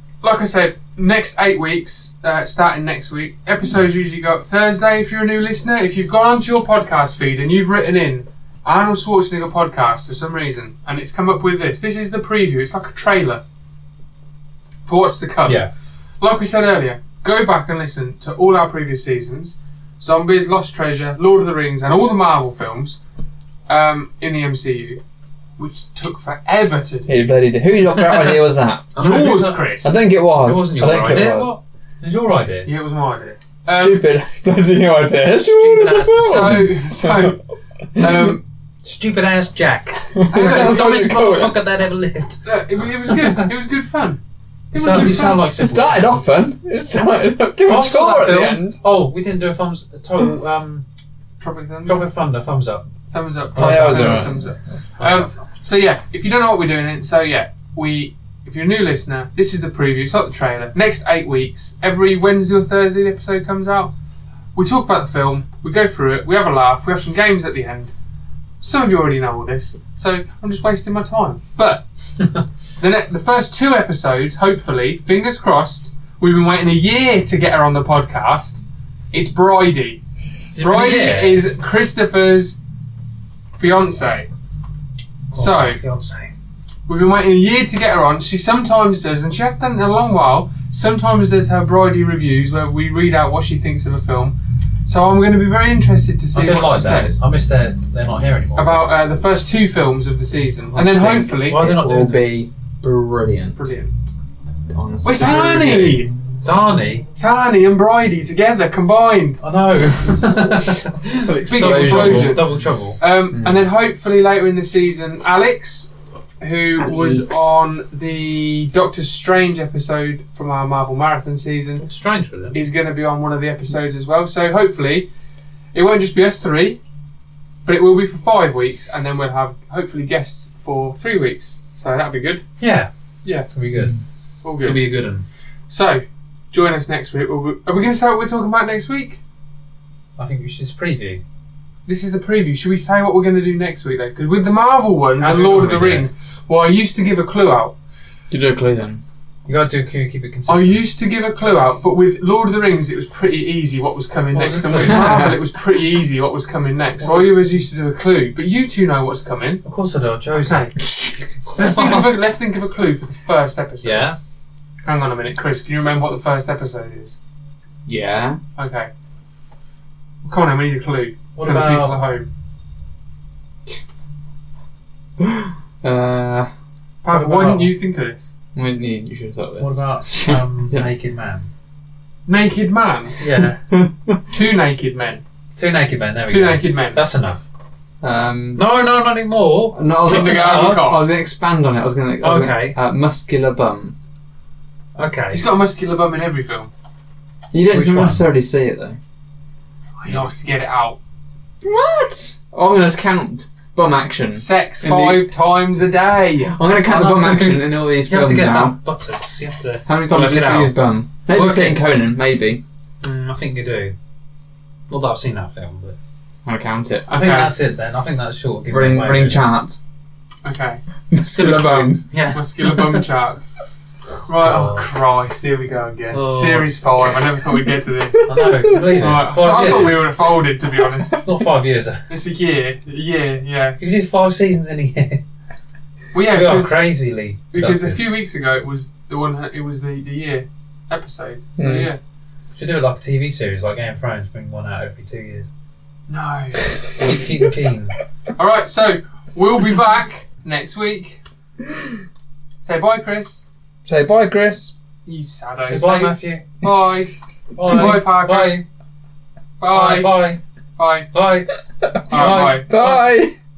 like I said, next eight weeks, uh, starting next week, episodes usually go up Thursday if you're a new listener. If you've gone onto your podcast feed and you've written in Arnold Schwarzenegger podcast for some reason, and it's come up with this, this is the preview, it's like a trailer for what's to come. yeah. Like we said earlier, go back and listen to all our previous seasons Zombies, Lost Treasure, Lord of the Rings, and all the Marvel films um, in the MCU, which took forever to do. Who bloody did? Whose great idea was that? Yours, It Chris. I think it was. wasn't I your think idea. it was. What? It was your idea. Yeah, it was my idea. Stupid bloody new idea. Stupid ass So, decision. so um, Stupid ass Jack. That was what Dumbest you call it. motherfucker that ever lived. look, it, was- it was good. It was good fun. It You was sound, good you sound fun. like It Sybil. started off fun. It started off. Give it a After score that at the film- end. Oh, we didn't do a thumbs a total um Drop it down. drop of thunder, thumbs up. Thumbs up. Oh, yeah, it was thumbs up, alright. thumbs up. Um, So yeah, if you don't know what we're doing, it so yeah, we. If you're a new listener, this is the preview. It's not the trailer. Next eight weeks, every Wednesday or Thursday, the episode comes out. We talk about the film. We go through it. We have a laugh. We have some games at the end. Some of you already know all this, so I'm just wasting my time. But the ne- the first two episodes, hopefully, fingers crossed. We've been waiting a year to get her on the podcast. It's Bridie. Bridie Yeah. is Christopher's fiance. Oh, So fiance. we've been waiting a year to get her on. She sometimes does, and she has done it in a long while. Sometimes there's her Bridie reviews where we read out what she thinks of a film. So I'm going to be very interested to I see didn't what like she that. says I miss that they're not here anymore. about uh, the first two films of the season, and then I think hopefully, Why are they not it doing will that? be brilliant. brilliant. Honestly, Well, it's Arnie, Zani. it's Arnie and Bridie together combined. I know. Big explosion. Double trouble. Um, And then hopefully later in the season, Alex, who was Alex. on the Doctor Strange episode from our Marvel Marathon season, What's strange with them? is going to be on one of the episodes as well. So hopefully, it won't just be us three, but it will be for five weeks, and then we'll have hopefully guests for three weeks. So that'll be good. Yeah. Yeah. It'll be good. All It'll good. be a good one. so join us next week. We'll be- Are we going to say what we're talking about next week? I think we should just preview. This is the preview. Should we say what we're going to do next week though? Because with the Marvel ones How and do we Lord of the normally do it? Rings, well, I used to give a clue out. Did you do a clue then? You gotta do keep it consistent. I used to give a clue out, but with Lord of the Rings, it was pretty easy what was coming What next. was And it? with Marvel, it was pretty easy what was coming next. So I always used to do a clue. But you two know what's coming. Of course I do, I chose Okay. it. Let's think of a, let's think of a clue for the first episode. Yeah. Hang on a minute, Chris. Can you remember what the first episode is? Yeah. Okay. Well, come on, then, we need a clue What for the people about at home. Uh, Pavel, what why about- didn't you think of this? we need, you should have thought of what this. about um, Yeah. naked man? Naked man. Yeah. Two naked men. Two naked men, there we Two go. naked men. That's enough. Um, No, no, not anymore. no, I was, Just gonna, a guy with a I cock. was gonna expand on it. I was gonna. I was gonna- Okay. uh, muscular bum. Okay. He's got a muscular bum in every film. You don't Which one? necessarily see it though. He likes to get it out. What? I'm gonna count bum action. Sex In the- five times a day. I'm gonna count the bum action in all these You have films to get now. down buttocks. You have to. How many times Work have you it seen out. his bum? Maybe Work it's it in it. Conan. Maybe. Mm, I think you do. Although I've seen that film, but I'll count it. I think Okay. that's it. Then I think that's short. Give Ring, away, ring really. chart. Okay. Muscular bum. Yeah. Muscular bum chart. Right, oh God. Christ, here we go again. Oh. Series 5, I never thought we'd get to this. I know. Can you believe it? Right, I Five thought I years. thought we would have folded, to be honest. It's Not five years. If It's a year, a year, yeah. you do five seasons in a year, Well, yeah, we are because, crazily. because a productive. few weeks ago it was the one, it was the, the year episode. So Hmm. yeah, should do it like a TV series, like Game of Thrones, bring one out every two years. no. Keep, keep them keen. All right, so we'll be back next week. Say bye, Chris. Say bye, Chris. You saddo. So bye, Say Matthew. bye. Bye, Parker. Bye. Bye. Bye. Bye. Bye. Bye. Uh, Alright, bye. Bye. Bye.